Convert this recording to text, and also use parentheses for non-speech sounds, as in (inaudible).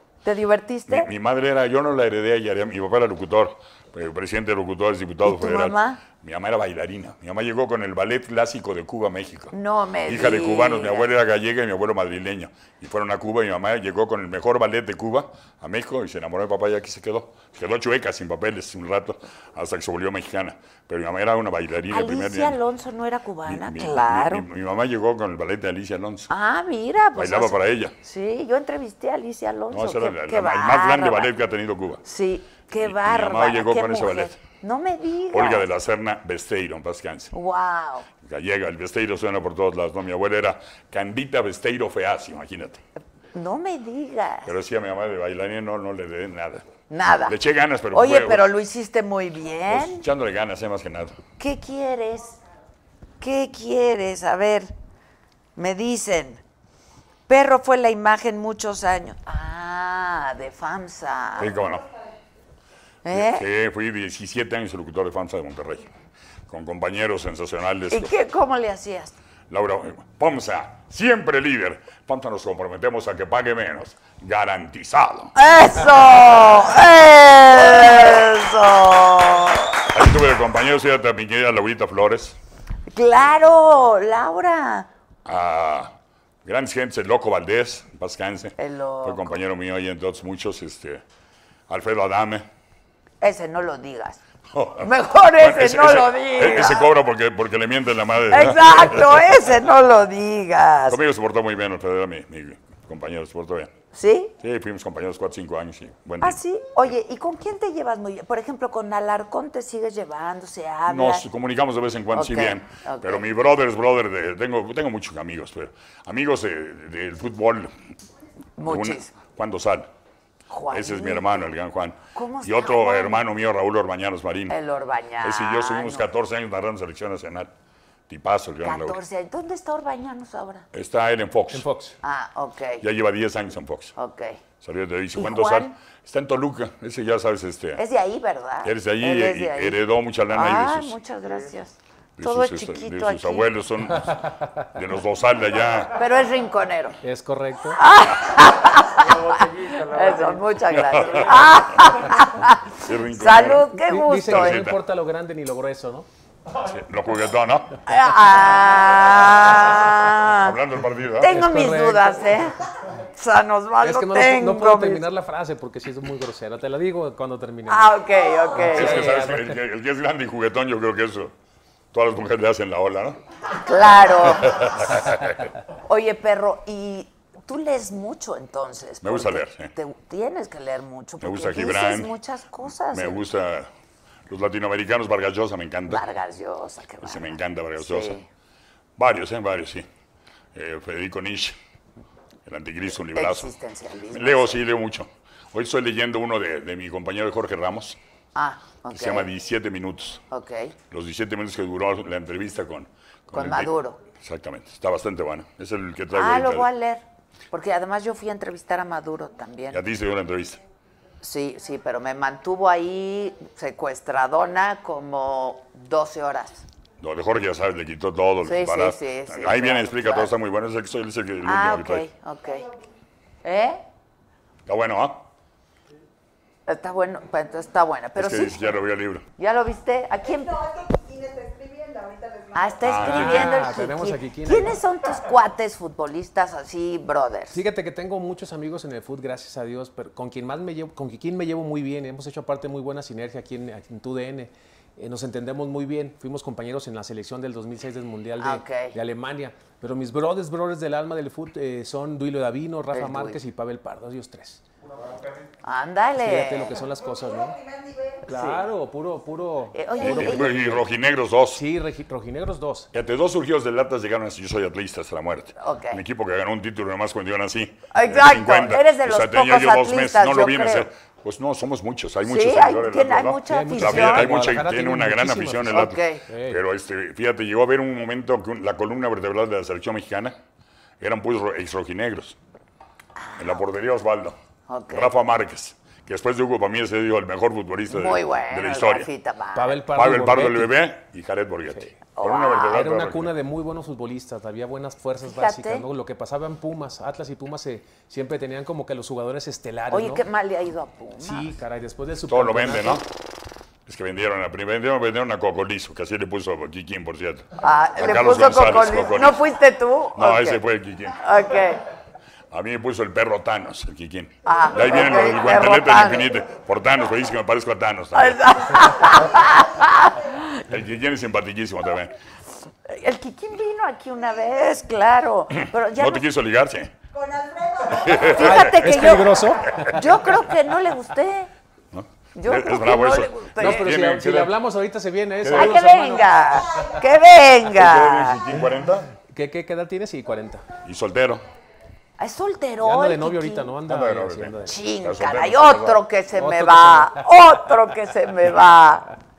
¿Te divertiste? Mi, mi madre era, yo no la heredé a ella, era- mi papá era locutor, eh, presidente de locutores, diputado ¿Y tu federal. mamá? Mi mamá era bailarina. Mi mamá llegó con el ballet clásico de Cuba, a México. No me Hija de cubanos, mi digas. abuela era gallega y mi abuelo madrileño. Y fueron a Cuba y mi mamá llegó con el mejor ballet de Cuba a México y se enamoró de papá y aquí se quedó. Se quedó chueca, sin papeles, un rato, hasta que se volvió mexicana. Pero mi mamá era una bailarina de primer Alicia día. Alonso no era cubana, Mi- mi- claro. Mi, mi- mi mamá llegó con el ballet de Alicia Alonso. ah, mira, pues Bailaba hace- para ella. Sí, yo entrevisté a Alicia Alonso. No, esa era qué- la- qué la- el más grande bárbara. ballet que ha tenido Cuba. Sí, qué Mi- mi mamá bárbara. llegó qué con ese mujer. ballet. No me digas. Olga de la Serna Besteiro, en paz descanse. Wow. Gallega, el Besteiro suena por todos lados. ¿no? Mi abuela era Candita Besteiro Feaz, imagínate. No me digas. Pero decía mi mamá de bailarina, no, no le dé nada. Nada. Le eché ganas, pero Oye, fue- pero lo hiciste muy Pues, bien. echándole ganas, eh, más que nada. ¿Qué quieres? ¿Qué quieres? A ver, me dicen. Perro fue la imagen muchos años. Ah, de FAMSA. Sí, cómo no. Ah, ¿Eh? Sí, fui 17 años locutor de FAMSA de Monterrey. Con compañeros sensacionales. ¿Y qué, cómo le hacías? Laura, Pomsa, siempre líder. Pomsa, nos comprometemos a que pague menos. Garantizado. ¡Eso! ¡Eso! Ahí tuve de compañeros, fíjate, a mi querida Laurita Flores, Claro, Laura. a grandes gentes, Ah, el Loco Valdés, en paz descanse. El Loco. Fue compañero mío ahí, entre otros muchos, este, (laughs) Alfredo Adame. Ese no lo (laughs) digas. Bueno, ese no lo e- Ese digas. cobra porque, porque le mienten la madre. ¿no? (laughs) Exacto, ese no lo digas. Conmigo se portó muy bien, Alfredo era mi, mi compañero, se portó bien. ¿Sí? Sí, fuimos compañeros 4 5 años, sí. Buen Ah, tipo. sí. Oye, ¿y con quién te llevas muy bien? Por ejemplo, con Alarcón te sigues llevando, se habla. Nos comunicamos de vez en cuando, sí Ok, bien. ok. Pero mi brother es brother, de- tengo, tengo muchos amigos, pero amigos de- del fútbol. Muchis. Una- Juan Dosal. Juanito. Ese es mi hermano, el gran Juan. ¿Cómo y está otro Juan? hermano mío, Raúl Orbañanos Marín. El Orbañano. Ese y yo estuvimos 14 años narrando selección nacional. Tipazo, el gran Raúl. 14 años. ¿Dónde está Orbañanos ahora? Está él en Fox. En Fox. Ah, ok. Ya lleva 10 años en Fox. Ok. Salió de ahí. ¿Y Juan? Juan Dosal está en Toluca. Ese ya sabes, este. Es de ahí, ¿verdad? Eres de allí Él es y- de ahí. heredó mucha lana ahí de Ah, sus- muchas gracias. de Todo sus, este, chiquito de sus aquí. abuelos son de los Dosal de allá. Pero es rinconero. Es correcto. Ah, Eso, muchas (laughs) gracias. Ah. Sí, (laughs) rinconero. Salud, qué Di- Dicen gusto. que no ¿eh? importa lo grande ni lo grueso, ¿no? Sí, Lo juguetón, ¿no? Ah. Hablando del partido. ¿eh? tengo Es mis correcto. dudas, ¿eh? San Osvaldo, es que no, lo- tengo no puedo mis- terminar la frase porque si es muy grosera. Te la digo cuando termine. Ah, ok, ok. Es que, ¿sabes? El, que- el que es grande y juguetón, yo creo que eso. Todas las mujeres le hacen la ola, ¿no? Claro. (laughs) Oye, perro, y tú lees mucho entonces. Me gusta porque leer, sí. te- tienes que leer mucho. Me Porque gusta dices Gibran. muchas cosas. Me gusta los latinoamericanos, Vargas Llosa me encanta. Vargas Llosa, qué Ese bárbaro. me encanta Vargas Sí. Llosa. Varios, ¿eh? Varios, sí. Eh, Federico Nietzsche, El Anticristo, un librazo. Existencialismo. Leo, sí, leo mucho. Hoy estoy leyendo uno de, de mi compañero Jorge Ramos, Ah, ok. que se llama 17 minutos. Ok. Los 17 minutos que duró la entrevista con... Con el- Maduro. Exactamente, está bastante bueno. Es el que traigo Ah, ahorita. lo voy a leer. Porque además yo fui a entrevistar a Maduro también. Y a ti se dio una entrevista. Sí, sí, pero me mantuvo ahí secuestradona como 12 horas. Lo de Jorge, ya sabes, le quitó todo. el Sí, sí, balazo. sí, sí, Ahí claro, viene, explica claro. todo, está muy bueno. Es el que soy, es el, que- el Ah, último que ok, trae. ok. ¿Eh? Está bueno, ¿ah? Está bueno, pues entonces está buena. Pero es que sí, ya lo vio el libro. ¿Ya lo viste? ¿A quién? Ah, está escribiendo el Ah, tenemos Kiki. a Kikín ahí. ¿Quiénes son tus cuates futbolistas así, brothers? Fíjate que tengo muchos amigos en el food, gracias a Dios, pero con quien más me llevo, con quien me llevo muy bien. Hemos hecho aparte muy buena sinergia aquí en, aquí en TUDN. Eh, nos entendemos muy bien. Fuimos compañeros en la selección del 2006 del Mundial de, Ah, ok. de Alemania. Pero mis brothers, brothers del alma del food eh, son Duilo Davino, Rafa El Márquez Dui. y Pavel Pardo, ellos tres. Fíjate Ándale. lo que son las cosas, ¿no? Claro, puro, puro. Eh, Y, oye, eh, y rojinegros dos. Sí, regi- rojinegros dos. Fíjate, dos surgidos de latas llegaron así. Yo soy atlista hasta la muerte. Ok. Un equipo que ganó un título nomás cuando Eh, yo nací. en el Exacto, 50. eres de los tenía yo pocos dos atlistas, meses, no yo lo vi creo. nacer. Pues no, somos muchos, hay Sí, muchos hay- seguidores, tiene- la hay verdad. mucha Sí, hay mucha La verdad, Hay mucha que afición. Guadalajara tiene tiene una gran muchísima afición el afición. Atlas. Ok. Pero este, fíjate, llegó a haber un momento que un- la columna vertebral de la selección mexicana eran puros ro- ex rojinegros. En la portería Osvaldo, Ah. Ok. Rafa Márquez, que después de Hugo para mí se dio el mejor futbolista de, muy de bueno, la historia. Rafita, va. Pavel Pardo. Pavel Pardo el Borghetti. bebé y Jared Borghetti. Era una vertebral Era una toda cuna de muy buenos futbolistas, había buenas fuerzas Fíjate. básicas, ¿no? Lo que pasaba en Pumas, Atlas y Pumas se- siempre tenían como que los jugadores estelares, Oye, ¿no? qué mal le ha ido a Pumas. Sí, caray, después del Todo lo supercampeonato- vende, ¿no? Es que vendieron a, vendieron, vendieron a Cocolizo, que así le puso Kikín, por cierto. Ah, A le Carlos puso González Cocolizo. Cocolizo. ¿No fuiste tú? No, Ok. ese fue el Kikín. Ok. A mí me puso el perro Thanos, el Kikín. Ah, de ahí vienen ok, los perro guanteletes Thanos. infinitos. Por Thanos, pues dice que me parezco a Thanos también. (laughs) El Kikín es simpaticísimo también. El Kikín vino aquí una vez, claro. Pero ya ¿No no- te quiso ligarse? Fíjate que ¿Es yo. peligroso? Yo creo que no le gusté. ¿No? Yo es creo que bravo no eso. le gusta. No, pero si, Tiene- si le tiene- hablamos ahorita se viene. ¿eh? ¡Ay, Saludos, que hermano. venga! ¡Que ¿Tiene venga! Kikín 40? ¿Qué, qué, qué edad tienes? Y 40. Y soltero. Ah, Es Ya soltero. anda de el novio Kikín. ahorita, ¿no? Anda, Anda de novio, haciendo sí. de- Chin, Está soltero, caray, está otro soltero. que se Otro me que va, se otro que se me va.